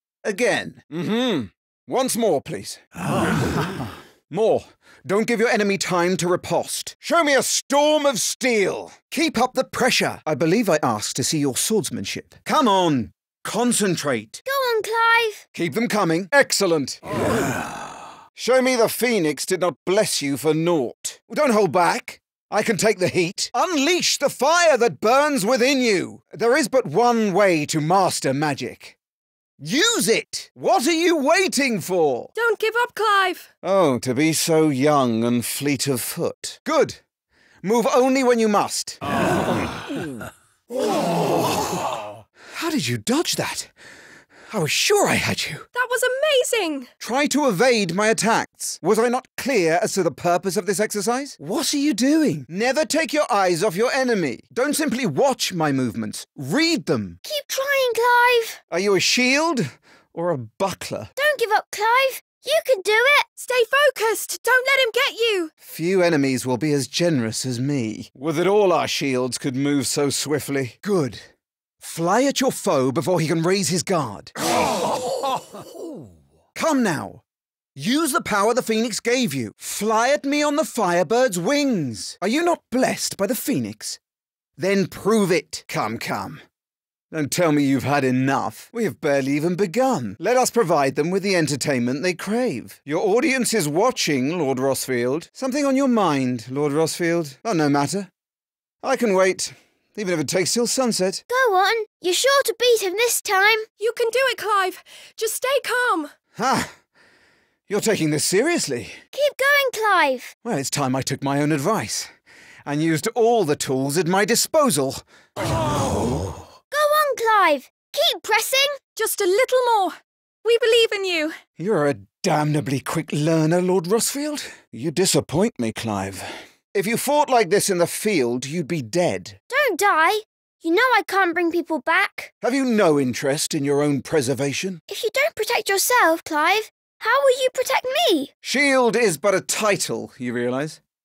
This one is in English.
Again. Mm-hmm. Once more, please. more. Don't give your enemy time to riposte. Show me a storm of steel. Keep up the pressure. I believe I asked to see your swordsmanship. Come on. Concentrate. Go on, Clive. Keep them coming. Excellent. Show me the phoenix did not bless you for naught. Don't hold back. I can take the heat. Unleash the fire that burns within you. There is but one way to master magic. Use it! What are you waiting for? Don't give up, Clive! Oh, to be so young and fleet of foot. Good. Move only when you must. How did you dodge that? I was sure I had you. That was amazing! Try to evade my attacks. Was I not clear as to the purpose of this exercise? What are you doing? Never take your eyes off your enemy. Don't simply watch my movements. Read them. Keep trying, Clive. Are you a shield or a buckler? Don't give up, Clive. You can do it. Stay focused. Don't let him get you. Few enemies will be as generous as me. Would that all our shields could move so swiftly. Good. Fly at your foe before he can raise his guard. Come now. Use the power the phoenix gave you. Fly at me on the firebird's wings. Are you not blessed by the phoenix? Then prove it. Come, come. Don't tell me you've had enough. We have barely even begun. Let us provide them with the entertainment they crave. Your audience is watching, Lord Rosfield. Something on your mind, Lord Rosfield? Oh, no matter. I can wait, even if it takes till sunset. Go on. You're sure to beat him this time. You can do it, Clive. Just stay calm. Ah, you're taking this seriously. Keep going, Clive. Well, it's time I took my own advice and used all the tools at my disposal. Go on, Clive. Keep pressing. Just a little more. We believe in you. You're a damnably quick learner, Lord Rosfield. You disappoint me, Clive. If you fought like this in the field, you'd be dead. Don't die. You know I can't bring people back. Have you no interest in your own preservation? If you don't protect yourself, Clive, how will you protect me? Shield is but a title, you realise?